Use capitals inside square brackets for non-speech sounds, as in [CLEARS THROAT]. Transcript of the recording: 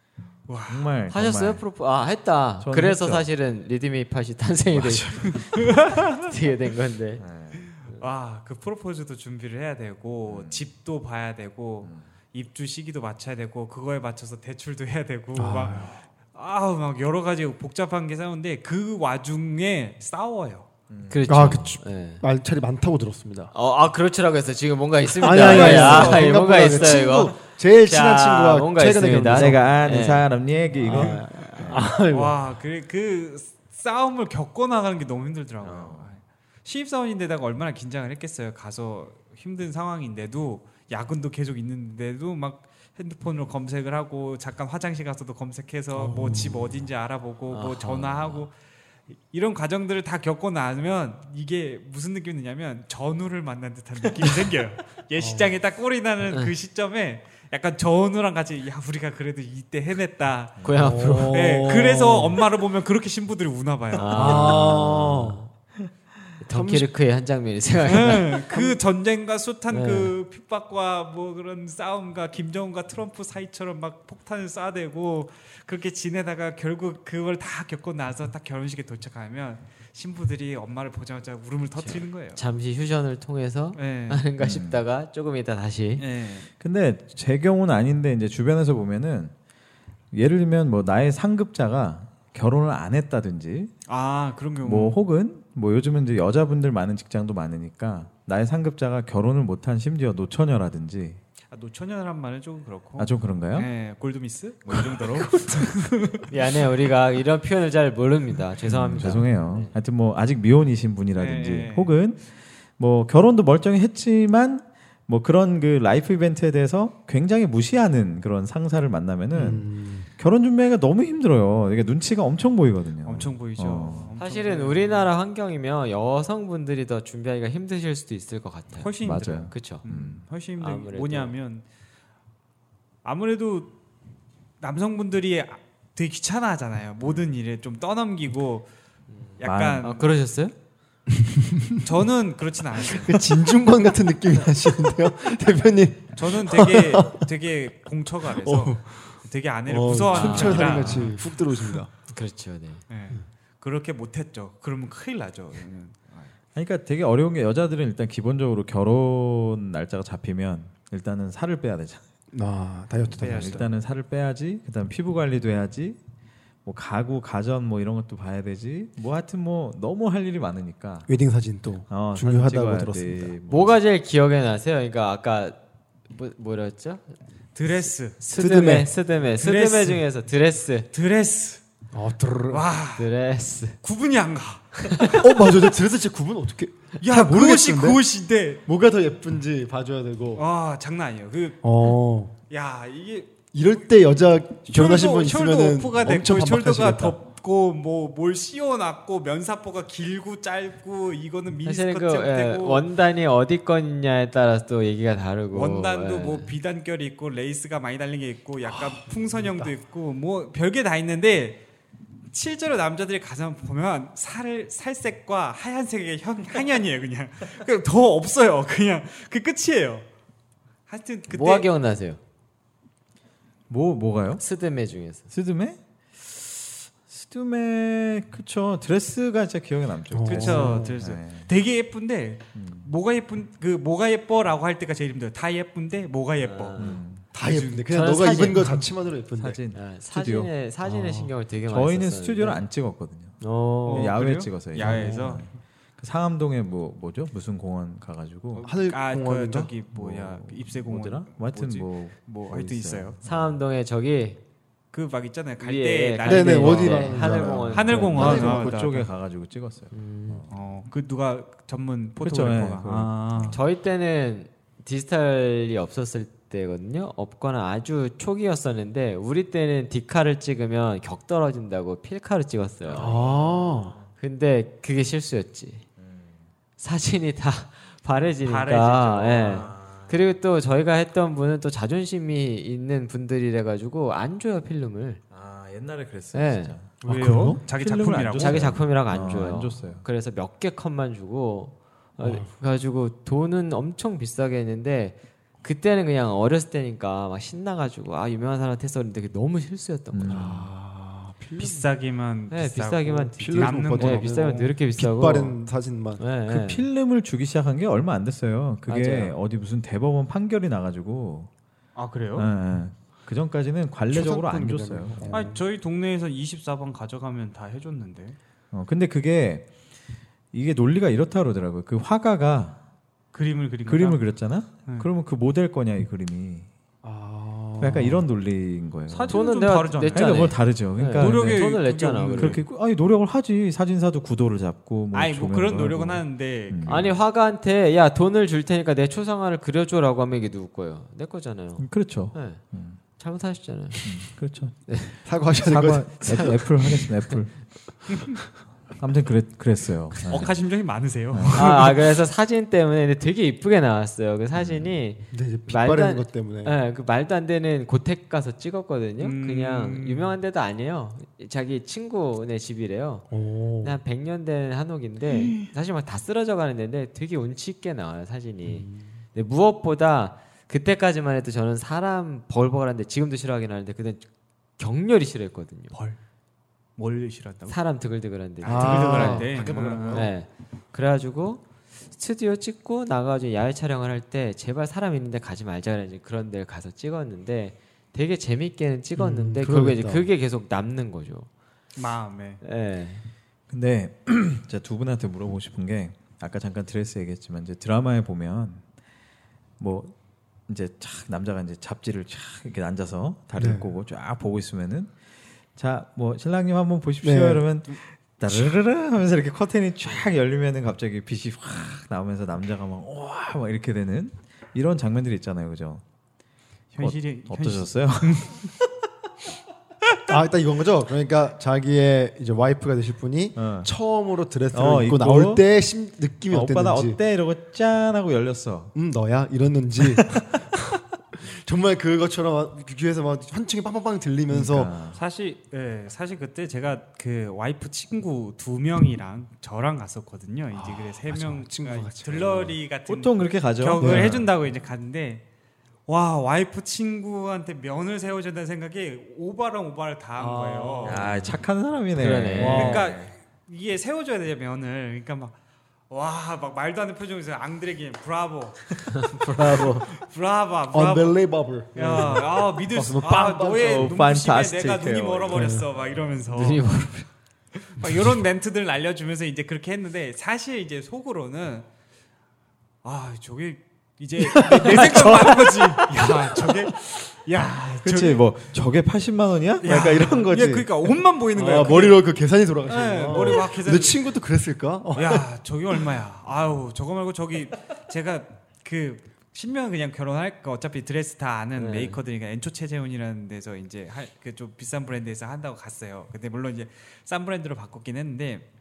와. 정말 네, 하셨어요 정말. 프로포? 아 했다. 저는 그래서 했죠. 사실은 리드미 팟이 탄생이 된 [LAUGHS] 어떻게 된 건데. 아, 와, 그 프로포즈도 준비를 해야 되고 집도 봐야 되고 입주 시기도 맞춰야 되고 그거에 맞춰서 대출도 해야 되고 막 아우 막 여러 가지 복잡한 게 싸우는데 그 와중에 싸워요. 네. 그렇죠. 아, 그쵸. 예. 말차리 많다고 들었습니다. 어, 아 그렇지라고 했어. 지금 뭔가 있습니다. 아니 아니 아니. 아, 생각보다 예, 뭔가 그 있어요 이거. 제일 자, 친한 친구와 뭔가 최근에 있습니다. 결혼해서 내가 아는 네. 사람 얘기 이거. 와, 그, 그 싸움을 겪어 나가는 게 너무 힘들더라고요. 신입사원인데다가 얼마나 긴장을 했겠어요. 가서 힘든 상황인데도 야근도 계속 있는데도 막 핸드폰으로 검색을 하고 잠깐 화장실 가서도 검색해서 뭐 집 어딘지 알아보고 뭐 아하. 전화하고 이런 과정들을 다 겪고 나면 이게 무슨 느낌이냐면 전우를 만난 듯한 느낌이 생겨요. 얘 시장에 딱 꼴이 나는 그 시점에 약간 전우랑 같이 야 우리가 그래도 이때 해냈다. 고향 앞으로. 네, 어. 그래서 엄마를 보면 그렇게 신부들이 우나 봐요. 아. 아. 덩키르크의 한 장면이 생각나. 네, 그 전쟁과 숱한 네. 그 핍박과 뭐 그런 싸움과 김정은과 트럼프 사이처럼 막 폭탄을 쏴대고 그렇게 지내다가 결국 그걸 다 겪고 나서 딱 결혼식에 도착하면 신부들이 엄마를 보자마자 울음을 터뜨리는 거예요. [LAUGHS] 잠시 휴전을 통해서 네. 하는가 음. 싶다가 조금 이따 다시 네. 근데 제 경우는 아닌데 이제 주변에서 보면은 예를 들면 뭐 나의 상급자가 결혼을 안 했다든지 아 그런 경우. 뭐 혹은 뭐 요즘은 이제 여자분들 많은 직장도 많으니까 나의 상급자가 결혼을 못한 심지어 노처녀라든지 아, 노처녀란 말은 조금 그렇고. 아 좀 그런가요? 아, 네, 골드미스 뭐 이 정도로. 미안해 우리가 이런 표현을 잘 모릅니다. 음, 죄송합니다. 죄송해요. 하여튼 뭐 아직 미혼이신 분이라든지 네. 혹은 뭐 결혼도 멀쩡히 했지만 뭐 그런 그 라이프 이벤트에 대해서 굉장히 무시하는 그런 상사를 음. 만나면은 결혼 준비가 너무 힘들어요. 이게 눈치가 엄청 보이거든요. 엄청 보이죠. 어. 엄청 사실은 보여요. 우리나라 환경이면 여성분들이 더 준비하기가 힘드실 수도 있을 것 같아요. 네, 훨씬 맞아요. 힘들어요. 그렇죠. 음, 훨씬 힘든 게 아무래도. 뭐냐면 아무래도 남성분들이 아- 되게 귀찮아하잖아요. 음. 모든 일에 좀 떠넘기고 약간 아, 그러셨어요? 아. 저는 그렇진 않아요. 진중권 같은 느낌이 나시는데요, 대표님. 저는 되게 되게 공처가 그래서 되게 아내를 어, 무서워하는 촌철 편이라 살인같이 훅 들어오십니다. 그렇죠. 네. 예, 그렇게 못했죠. 그러면 큰일 나죠. 저는. 아니, 그러니까 되게 어려운 게 여자들은 일단 기본적으로 결혼 날짜가 잡히면 일단은 살을 빼야 되잖아요. 아 다이어트 네, 다이어트. 알겠어요. 일단은 살을 빼야지. 그다음 피부 관리도 해야지. 뭐 가구, 가전 뭐 이런 것도 봐야 되지. 뭐 하여튼 뭐 너무 할 일이 많으니까. 웨딩 사진 또 어, 사진 찍어야 중요하다고 돼. 들었습니다. 뭐 뭐가 제일 기억에 나세요? 그러니까 아까 뭐, 뭐였죠? 드레스, 스드메, 스드메, 드레스. 스드메 중에서 드레스, 드레스. 어, 드르르. 와 드레스. 구분이 안 가. 어 맞아, 저 드레스 제 구분 어떻게? 야 그것이 모르겠는데? 그것인데. 뭐가 더 예쁜지 봐줘야 되고. 아 장난 아니에요. 어. 그야 이게 이럴 때 여자 결혼하신 숄더- 분 숄더 있으면은 오프가 엄청 됐고 숄더가 반박하시겠다. 덥고 뭐 뭘 씌워놨고 면사포가 길고 짧고 이거는 사실은 미니스커트 그 예, 되고 원단이 어디 거냐에 따라서 또 얘기가 다르고 원단도 예. 아, 뭐 비단결이 있고 레이스가 많이 달린 게 있고 약간 풍선형도 있고 뭐 별게 다 있는데 실제로 남자들이 가서 보면 살 살색과 하얀색의 향, 향연이에요 그냥 그더 없어요 그냥 그 끝이에요 하여튼 그때 뭐가 기억나세요? 뭐 뭐가요? 스드메 중에서 스드메? 스드메 그쵸 드레스가 진짜 기억에 남죠. 어. 그렇죠 들죠 네. 되게 예쁜데 음. 뭐가 예쁜 그 뭐가 예뻐라고 할 때가 제일 힘들어요. 다 예쁜데 뭐가 예뻐. 음. 다 예쁜데 그냥 저는 너가 사진. 입은 거 자체만으로 예쁜데. 사진. 아, 스튜디오. 사진에 사진에 신경을 되게 많이 저희는 썼었는데. 스튜디오를 안 찍었거든요. 어, 어, 야외 그래요? 찍었어요. 야외에서 그 상암동에 뭐 뭐죠? 무슨 공원 가가지고 하늘 아, 그 공원인가? 저기 뭐야 그 뭐더라? 입세공원 뭐 하여튼 뭐지? 뭐, 뭐 뭐 하여튼 있어요. 있어요. 상암동에 저기 그 막 있잖아요. 위에 갈대 뭐 네네, 예, 갈대 어디 있는데 방향이잖아요. 하늘공원 하늘공원. 네. 하늘공원 아, 맞다, 그쪽에 가가지고 찍었어요. 음, 어, 그 누가 전문 그쵸, 예. 포토그래퍼가. 그- 아, 저희 때는 디지털이 없었을 때거든요. 없거나 아주 초기였었는데 우리 때는 디카를 찍으면 격 떨어진다고 필카를 찍었어요. 아. 근데 그게 실수였지. 사진이 다 [LAUGHS] 바래지니까. 바래지죠. 예. 그리고 또 저희가 했던 분은 또 자존심이 있는 분들이래 가지고 안 줘요 필름을 아 옛날에 아, 그랬어요. 예. 진짜. 왜요? 그래요? 자기 필름을 안 작품이라고. 줬어요. 자기 작품이라고 안 어, 줘요. 안 줬어요. 그래서 몇 개 컷만 주고 어, 가지고 돈은 엄청 비싸게 했는데 그때는 그냥 어렸을 때니까 막 신나가지고 아 유명한 사람한테 했었는데 그게 너무 음. 실수였던 거죠. 아, 아, 비싸기만 네, 비싸고 비싸기만 필름 남는 못 거 네, 버텨먹고. 비싸면 더럽게 비싸고. 빛바랜 사진만. 네, 그 네. 필름을 주기 시작한 게 얼마 안 됐어요. 그게 맞아요. 어디 무슨 대법원 판결이 나가지고 아 그래요? 그 전까지는 관례적으로 안 초상권 줬어요. 개념이요. 아니 저희 동네에서 24번 가져가면 다 해줬는데 어, 근데 그게 이게 논리가 이렇다 그러더라고요. 그 화가가 그림을 그린 그림을 거다? 그렸잖아. 그러니까. 네. 그러면 그 모델 거냐 이 그림이. 그러니까 아. 약간 이런 논리인 거예요. 사진은 돈은 좀 내가 다르잖아요. 그러니까 냈잖아요. 뭐 다르죠. 그러니까 네. 노력의 돈을 그게 냈잖아, 없는 그래. 거예요. 그렇게 아니 노력을 하지. 사진사도 구도를 잡고 뭐 아니 뭐 조명도 그런 노력은 하고. 하는데 음. 아니 화가한테 야 돈을 줄 테니까 내 초상화를 그려줘라고 하면 이게 누구 거예요? 내 거잖아요. 음, 그렇죠. 네. 음. [LAUGHS] 잘못하셨잖아요. 그렇죠. 사과하셔야 될것 사과 같아요. [LAUGHS] 애플, 애플 하겠습니다. 애플. 아무튼 그랬, 그랬어요. 네. 억하 심정이 많으세요. 아, 아, 그래서 사진 때문에 근데 되게 이쁘게 나왔어요. 그 사진이 근데 이제 말도 빗바르는 안- 것 때문에 예, 그 말도 안 되는 고택 가서 찍었거든요. 음. 그냥 유명한 데도 아니에요. 자기 친구네 집이래요. 오. 근데 한 100년 된 한옥인데 사실 막 다 쓰러져 가는 데인데 되게 운치 있게 나와요 사진이 근데 무엇보다 그때까지만 해도 저는 사람 벌벌한데 지금도 싫어하긴 하는데 그때 격렬히 싫어했거든요 벌. 뭘 싫어한다고? 사람 드글드글한데 아, 드글드글한데. 바글바글한 거. 네. 그래가지고 스튜디오 찍고 나가가지고 야외 촬영을 할 때 제발 사람 있는데 가지 말자 그래서 그런 데를 가서 찍었는데 되게 재밌게는 찍었는데 음, 결국에 이제 그러겠다. 그게 계속 남는 거죠 마음에. 예. 근데 [CLEARS THROAT] 제가 두 분한테 물어보고 싶은 게 아까 잠깐 드레스 얘기했지만 이제 드라마에 보면 뭐 이제 착 남자가 이제 잡지를 착 이렇게 앉아서 다리를 네. 꼬고 쫙 보고 있으면은 자 뭐 신랑님 한번 보십시오 네. 이러면 따르르르 하면서 이렇게 커튼이 쫙 열리면은 갑자기 빛이 확 나오면서 남자가 막 우와 막 이렇게 되는 이런 장면들이 있잖아요 그죠 현실이 어, 현실. 어떠셨어요? 아 일단 이건 거죠. 그러니까 자기의 이제 와이프가 되실 분이 어. 처음으로 드레스를 어, 입고 입고. 나올 때 심, 느낌이 어, 어, 땠 오빠 나 는지 어때 이러고 짠 하고 열렸어 음 너야 이랬는지 [LAUGHS] 정말 그것처럼 막 귀에서 막 환청이 빵빵빵 들리면서 그러니까. 사실 예, 사실 그때 제가 그 와이프 친구 두 명이랑 저랑 갔었거든요. 이제 그래 맞아. 세명 친구가 같이 들러리 같은 보통 그렇게 가죠 격을 네. 해준다고 이제 갔는데 와 와이프 친구한테 면을 세워준다는 생각이 오바랑 오바를 다 한 아. 거예요. 아 착한 사람이네. 그러네. 와. 그러니까 이게 세워줘야 돼요 면을. 그러니까 막. 와 막 말도 안 되는 표정에서 앙드레긴 브라보 브라보 브라바 브라보 unbelievable. 야, 아 믿을 수, 뭐 아 빵 너의 빵 눈부심에 fantastic 내가 눈이 해요. 멀어버렸어 막 이러면서 눈이 뭐 멀어 막 이런 멘트들 날려주면서 이제 그렇게 했는데 사실 이제 속으로는 아 저게 이제 [LAUGHS] 내, 내 생각 맞는 거지. 야 저게 야 그렇지 뭐 저게 80만 원이야? 야, 약간 이런 저게- 거지. 어, 예, 그러니까 옷만 보이는 거야. 아, 그게. 머리로 그 계산이 예, 돌아가시는 거. 머리 막 내 계산. 친구도 그랬을까? 어. 야 저게 얼마야? 아우 저거 말고 저기 제가 그 신명 그냥 결혼할 거 어차피 드레스 다 아는 네. 메이커들이니까 엔초 채재훈이라는 데서 이제 그좀 비싼 브랜드에서 한다고 갔어요. 근데 물론 이제 싼 브랜드로 바꿨긴 했는데